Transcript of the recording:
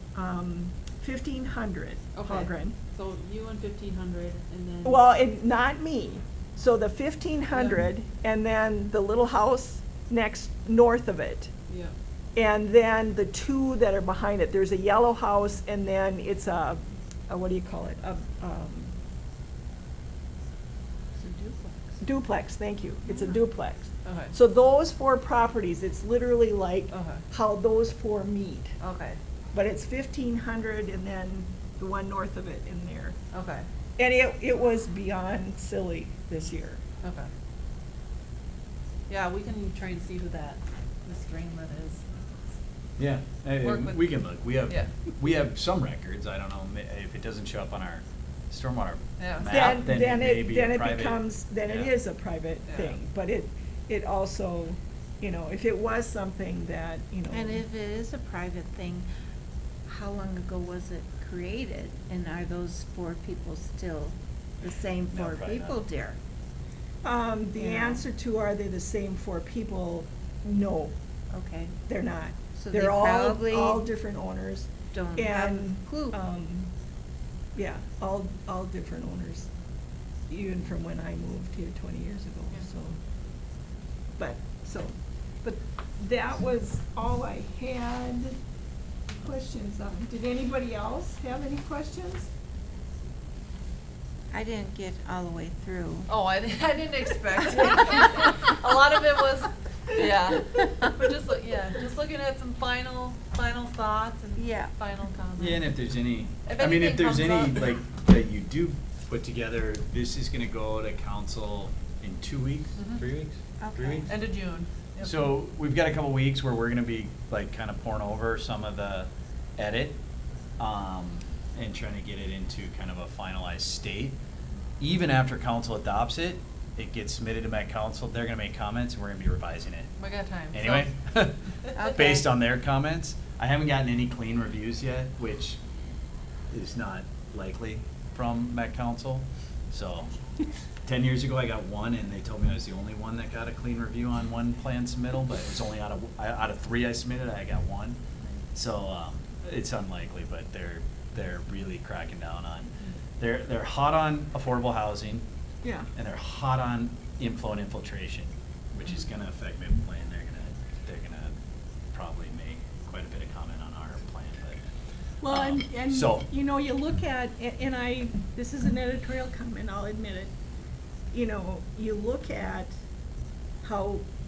um, fifteen hundred Okay. Mm-hmm. Holgren. So you and fifteen hundred and then. Well, it, not me, so the fifteen hundred, and then the little house next, north of it. Yeah, And then the two that are behind it, there's a yellow house, and then it's a, a, what do you call it, a, um, so duplex. Duplex, thank you. It's a Yeah. duplex. Mm-hmm. Okay. Uh-huh. So those four properties, it's literally like Okay. how those four meet. Okay, But it's fifteen hundred and then the one north of it in there. okay, And it, it was beyond silly this year. okay. Yeah, we can try and see who that, this drain that is. Yeah, hey, Work with- we can look, we have, Yeah. we have some records, I don't know, ma- if it doesn't show up on our stormwater Yeah. map, Then, then then it may it, be a then it private- becomes, then it yeah. is a private Yeah. thing. But it, it also, you know, if it was something that, you know. And if it is a private thing, how long ago was it created? And are those four people still the same No, four probably not. people, dear? Um, the Yeah. answer to are they the same four people? No. Okay, They're not. So they They're all, probably all different owners. don't have and, a clue. um, Yeah, all, all different owners, even from when I moved here twenty years ago, Yeah. so. But, so, but that was all I had questions on. Did anybody else have any questions? I didn't get all the way through. Oh, I, I didn't expect it. A lot of it was, yeah, but just, look- yeah, just looking at some final, final thoughts and Yeah. final comments. Yeah, and if there's any, If I mean, if anything there's comes any, up. like, that you do put together, this is gonna go to council in two weeks, Mhm. three weeks? Three Okay. weeks? End of June. Yep. So we've got a couple weeks where we're gonna be like kind of pouring over some of the edit, um, and trying to get it into kind of a finalized state. Even after council adopts it, it gets submitted to Met Council, they're gonna make comments, and we're gonna be revising it. We got time. so- Anyway, Okay. based on their comments, I haven't gotten any clean reviews yet, which is not likely from Met Council. So, ten years ago, I got one, and they told me I was the only one that got a clean review on one plan submittal, but it was only out of, I- out of three I submitted, I got one. So, um, it's unlikely, but they're, they're really cracking down on, they're, they're hot on affordable housing Yeah. and they're hot on inflow and infiltration, which is gonna affect my plan, they're gonna, they're gonna probably make quite a bit of comment on our plan, but. Well, and, um, and, So, you know, you look at, a- and I, this is an editorial comment, I'll admit it. You know, you look at how